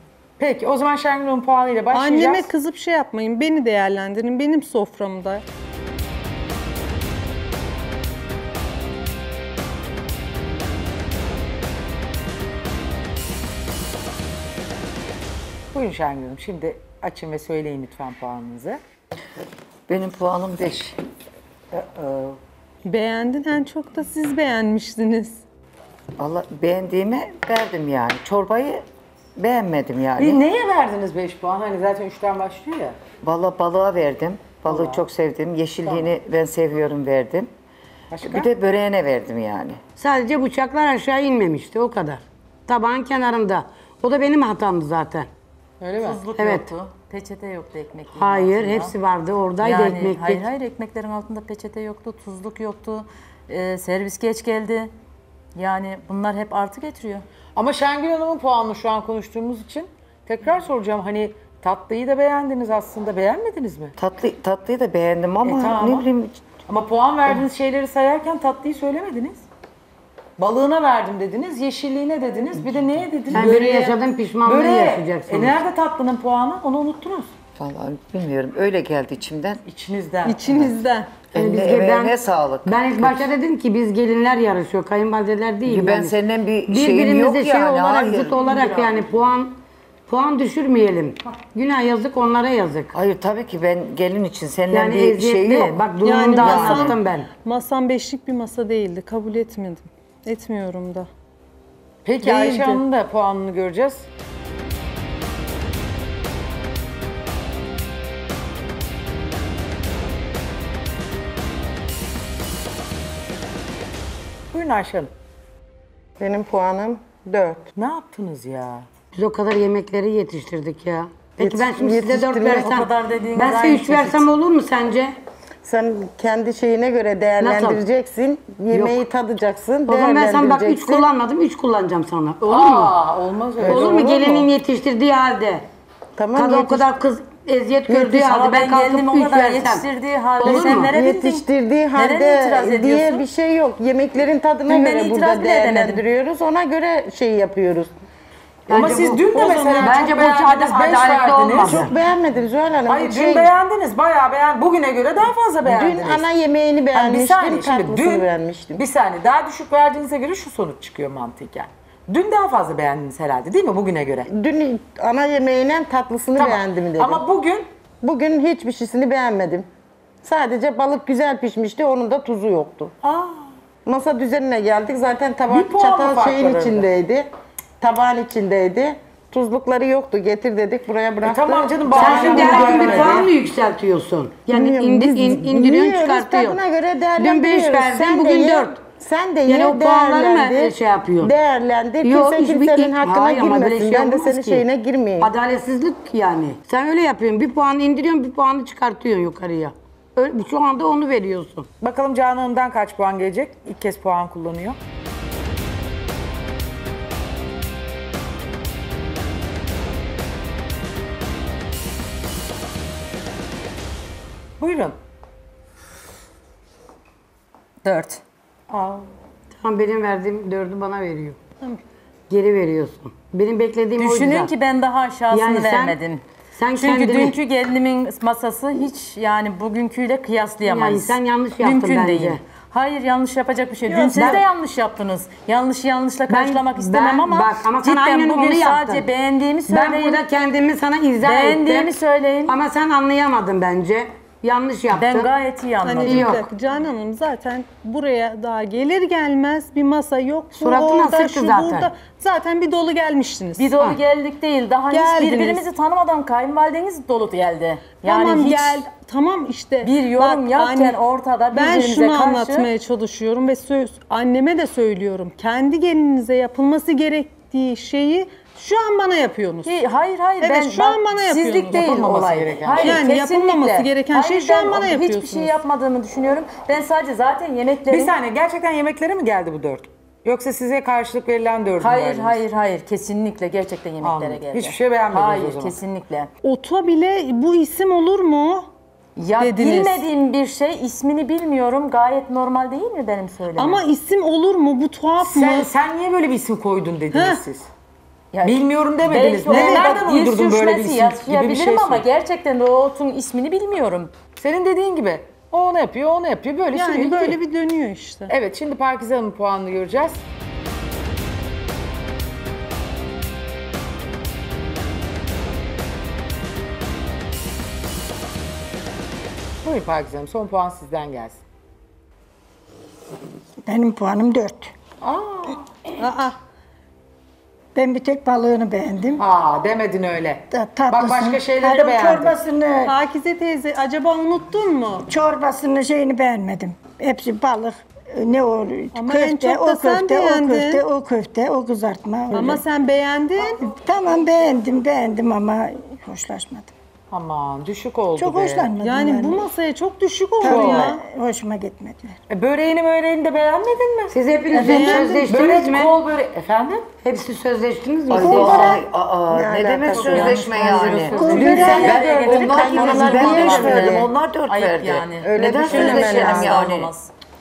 Peki o zaman Şengül Hanım puanıyla başlayacağız. Anneme kızıp şey yapmayın. Beni değerlendirin. Benim soframda. Buyurun Şengül Hanım şimdi açın ve söyleyin lütfen puanınızı. Benim puanım 5. Beğendin en çok da siz beğenmiştiniz. Valla beğendiğimi verdim yani. Çorbayı beğenmedim yani. Bir neye verdiniz 5 puan? Hani zaten 3'ten başlıyor ya. Valla balığa verdim. Balığı Balığa. çok sevdim. Yeşilliğini ben seviyorum verdim. Başka? Bir de böreğine verdim yani. Sadece bıçaklar aşağı inmemişti o kadar. Tabağın kenarında. O da benim hatamdı zaten. Öyle mi? Tuzluk Evet. yoktu. Peçete yoktu ekmeklerin Hayır, altında. hepsi vardı. Oradaydı yani, ekmeklik. Hayır hayır ekmeklerin altında peçete yoktu, tuzluk yoktu. Ee, servis geç geldi. Yani bunlar hep artı getiriyor. Ama Şengül Hanım'ın puanını şu an konuştuğumuz için tekrar soracağım. Hani tatlıyı da beğendiniz aslında. Beğenmediniz mi? Tatlı, tatlıyı da beğendim ama E, tamam ne bileyim Ama puan verdiğiniz şeyleri sayarken tatlıyı söylemediniz. Balığına verdim dediniz, yeşilliğine dediniz, bir de neye dediniz? Sen biri yaşadın, pişmanlığı Böreğe. yaşayacaksınız. E nerede tatlının puanı? Onu unuttunuz. Vallahi bilmiyorum öyle geldi içimden. İçinizden. İçinizden. Yani biz emeğine sağlık. Ben ilk başta dedim ki biz gelinler yarışıyor, kayınvalideler değil. Ben yani. senden bir şeyim Birbirimize yok şey yani, olarak, hayır. zıt olarak yani puan puan düşürmeyelim. Günah yazık, onlara yazık. Hayır tabii ki ben gelin için senden Yani bir eziyetli. şey yok. Bak durumunu da masam- anlattım ben. Masam beşlik bir masa değildi. Kabul etmedim. Etmiyorum da. Peki Ayşe Değildi. Hanım'ın da puanını göreceğiz. Buyurun Ayşe Hanım. Benim puanım 4. Ne yaptınız ya? Biz o kadar yemekleri yetiştirdik ya. Peki Yetiş- ben şimdi size dört yetiştirme- versem, O kadar dediğiniz ben size üç versem olur mu sence? Sen kendi şeyine göre değerlendireceksin. Yemeği tadacaksın, O zaman ben sana bak üç değerlendireceksin. kullanmadım, üç kullanacağım sana. Olur mu? Aa, olmaz öyle. Olur mu gelinin yetiştirdiği halde? Tamam, Kadın o yetiş- kadar kız eziyet gördüğü Ama halde ben ben kalkıp geldim o üç kadar versem. yetiştirdiği halde Olur sen mu? nereye bildin? Yetiştirdiği Nereye itiraz halde diye ediyorsun? bir şey yok. Yemeklerin tadına Dün ben göre itiraz burada bile edemedim. değerlendiriyoruz. Ona göre şey yapıyoruz. Ama Bence siz bu- dün de o mesela zaman- çok bence bu beğendiniz, adalet- beş adaletli verdiniz. olmaz. Çok beğenmedim Zuhal Hanım. Hayır Şey, dün beğendiniz, bayağı beğen. Bugüne göre daha fazla Dün beğendiniz. ana yemeğini bir beğenmiştim, saniye şimdi tatlısını dün, beğenmiştim. bir saniye daha düşük verdiğinize göre şu sonuç çıkıyor mantıken. Dün daha fazla beğendiniz herhalde değil mi bugüne göre? Dün ana yemeğiyle tatlısını Tamam. beğendim dedim. Ama bugün Bugün hiçbir şeysini beğenmedim. Sadece balık güzel pişmişti, onun da tuzu yoktu. aa, Masa düzenine geldik. Zaten Bir tabak puan mı çatal fark şeyin var arada? içindeydi. Tabağın içindeydi. Tuzlukları yoktu. Getir dedik buraya e bıraktık. tamam canım Sen bağırma. şimdi her gün bir puan mı yükseltiyorsun? Yani Bilmiyorum, indi, biz in, indiriyorsun yiyoruz, çıkartıyorsun. Tadına göre Dün değerlendiriyoruz. beş verdin, Sen de bugün ye, dört. Sen de Yani ye, o puanları mı değerlendir, şey yapıyorsun? Değerlendir. Yok, Kimse hiçbir- kimsenin hakkına Hayır ama böyle girmesin. şey ben de olmaz senin ki. şeyine girmeyeyim. Adaletsizlik yani. Sen öyle yapıyorsun. Bir puan indiriyorsun, bir puanı çıkartıyorsun yukarıya. Öyle, şu anda onu veriyorsun. Bakalım Canan Hanım'dan kaç puan gelecek? İlk kez puan kullanıyor. Buyurun. Dört. Aa, Tamam benim verdiğim dördü bana veriyor. Geri veriyorsun. Benim beklediğim oydu Düşünün zaten. ki ben daha aşağısını Yani sen- vermedim. sen Çünkü kendini- dünkü gelinimin masası hiç yani bugünküyle kıyaslayamayız. Yani sen yanlış yaptın Mümkün bence. değil. Hayır yanlış yapacak bir şey. Dün siz ben- de yanlış yaptınız. Yanlış yanlışla karşılamak istemem ben- ama bak, ama sen cidden aynen bugün onu yaptın. sadece beğendiğimi söyleyin. Ben burada kendimi sana izah Beğendiğimi ettim. söyleyin. Ama sen anlayamadın bence. Yanlış yaptın. Ben gayet iyi anladım. Hani Yok. dakika Canan Hanım zaten buraya daha gelir gelmez bir masa yok. Suratına orada, sıktı şu zaten. burada. Zaten bir dolu gelmiştiniz. Bir dolu Ha. geldik değil. Daha hiç Geldiniz. birbirimizi tanımadan kayınvalideniz dolu geldi. Yani tamam hiç gel. Tamam işte. bir yorum Bak, yokken anne- ortada Ben birbirimize şunu karşı anlatmaya çalışıyorum ve söz anneme de söylüyorum. Kendi gelinize yapılması gerektiği şeyi şu an bana yapıyorsunuz. Ki- hayır hayır Evet, ben şu an bana yapıyorsunuz. Sizlik değil Yapılmaması olay. gereken Hayır. Yani kesinlikle. yapılmaması gereken şey şu an ben bana Hiçbir yapıyorsunuz. şey yapmadığımı düşünüyorum. Ben sadece zaten yemeklerin... bir saniye gerçekten yemeklere mi geldi bu dört? Yoksa size karşılık verilen dördü mü Hayır verdiniz? hayır hayır kesinlikle gerçekten yemeklere Anladım. geldi. Hiçbir şey beğenmediniz hayır, o zaman. kesinlikle. Ota bile bu isim olur mu? Ya Dediniz. bilmediğim bir şey ismini bilmiyorum gayet normal değil mi benim söylemem? Ama isim olur mu? Bu tuhaf Sen, mı? sen niye böyle bir isim koydun dediniz Heh. siz? Ya Bilmiyorum demediniz. belki Ne- nereden dil uydurdun böyle bir sürçmesi isim gibi bir şey ama söyle. gerçekten de o otun ismini bilmiyorum. Senin dediğin gibi. O onu yapıyor, o onu yapıyor. Böyle sürüyor Yani gidiyor. böyle bir dönüyor işte. Evet şimdi Pakize Hanım'ın puanını göreceğiz. Buyurun Pakize Hanım son puan sizden gelsin. Benim puanım 4. Aa, Aa, Ben bir tek balığını beğendim. Aa demedin öyle. Ta- Bak tatlısını- başka şeyleri Hayır, de o beğendin. Çorbasını, Pakize teyze acaba unuttun mu? çorbasını şeyini beğenmedim. Hepsi balık. Ne o Ama en köfte, çok da o sen köfte, o beğendin. köfte, o köfte, o kızartma. Ama öyle. sen beğendin. Tamam beğendim, beğendim ama hoşlaşmadım. Aman düşük oldu Çok be. hoşlanmadım Yani bu ben. masaya çok düşük oldu Tabii, ya. hoşuma gitmediler. E, böreğini möreğini de beğenmedin mi? Siz hepiniz sözleştiniz Börek, mi? kol börek. Efendim? Hepsi sözleştiniz mi? Ay, Siz? vay, aa, Ne ne, demek alakası var? sözleşme yani? Kongre- Ben, getirip onlar kayınvalideler ben beş verdi. verdim, onlar dört Ayıp verdi. yani. Öyle Neden düşünmemen sözleşelim lazım. yani? Olmaz.